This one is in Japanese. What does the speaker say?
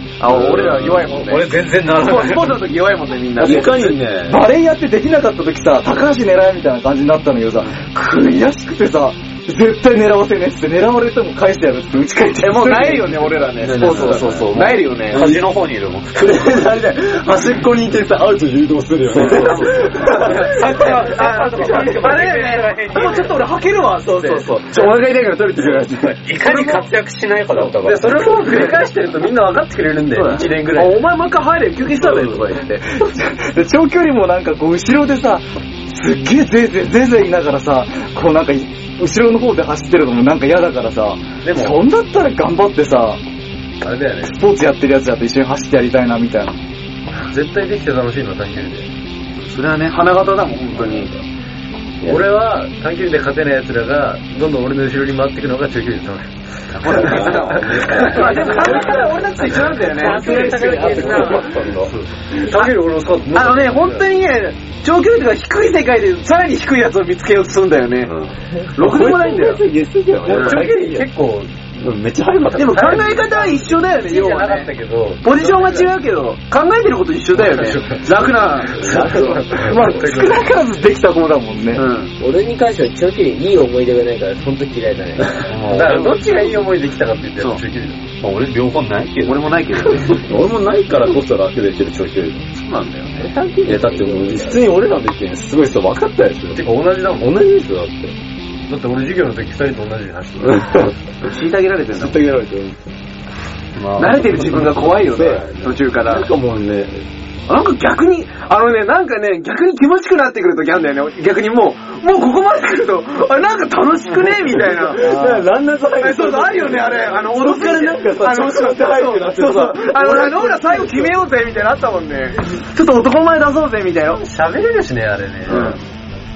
あ、俺ら弱いもんね。俺全然ならスポーツなスいポ。ーツの時弱いもんね、みんな。いかにね、バレーやってできなかった時さ、高橋狙えみたいな感じになったんだけどさ、悔しくてさ、絶対狙わせねえっつって、狙われても返してやるっつって打ち返って。え、もうないよね、俺らね。そうそうそうそう。ないよね。端の方にいるも ん。くれられない。端っこにいてさ、アウト誘導するよね。あ、あれよね。もうちょっと俺吐けるわ、そうそうそう。ちょ、お腹痛いから取れてくれって。いかに活躍しないかだったかでら。それを繰り返してるとみんな分かってくれるんだよ、1年ぐらい。お前もう一回入れよ、休憩したんだよ、とか言って。で、長距離もなんかこう、後ろでさ、すっげえぜいぜいぜいぜい言いながらさ、こうなんかい、後ろの方で走ってるのもなんか嫌だからさ、でもそんだったら頑張ってさ、あれだよね、スポーツやってるやつだと一緒に走ってやりたいな、みたいな。絶対できて楽しいのは短距離で。それはね、花形だもん、本当に。俺は短距離で勝てない奴らが、どんどん俺の後ろに回っていくのが長距離で楽しい。ほら、別だもん。まあでも、花形は俺たちと一緒なんだよね。短距離俺もそう、あのね、本当にね、長距離とか低い世界でさらに低いやつを見つけようとするんだよね。ろくでもないんだよ。長距離結構、めっちゃ早かった。でも考え方は一緒だよね、要じゃなはかったね。けど、ポジションは違うけど、考えてること一緒だよね。楽な。まあ、少なからずできた子だもんうね。ん。俺に関しては長距離いい思い出がないから、ほんと嫌いだね。だからどっちがいい思いできたかって言ったらそう中距離だ。まあ俺両方ないけど。俺もないけどね。 俺もないからこそ楽できる長距離。そうなんだよね。短距いや、だってもう、普通に俺らの意見すごい人分かったでしょ。てか同じだもん。同じでしょ、だって。だって俺授業の時二人と同じで走って 虐げられてるんだもん。てられてる。慣れてる自分が怖いよねそうだよね、 途中かならん。かもうね、なんか逆に、あのね、なんかね、逆に気持ちくなってくるときあるんだよね。逆にもう、もうここまで来ると、あれなんか楽しくねみたいな。ランナーズハイえそうそう、あるよね、あれ。あの、脅かれなんかさ、あの、そうそうそう。あの、あの、ほら、最後決めようぜ、みたいなのあったもんね。ちょっと男前出そうぜ、みたいな。た。喋れるしね、あれね。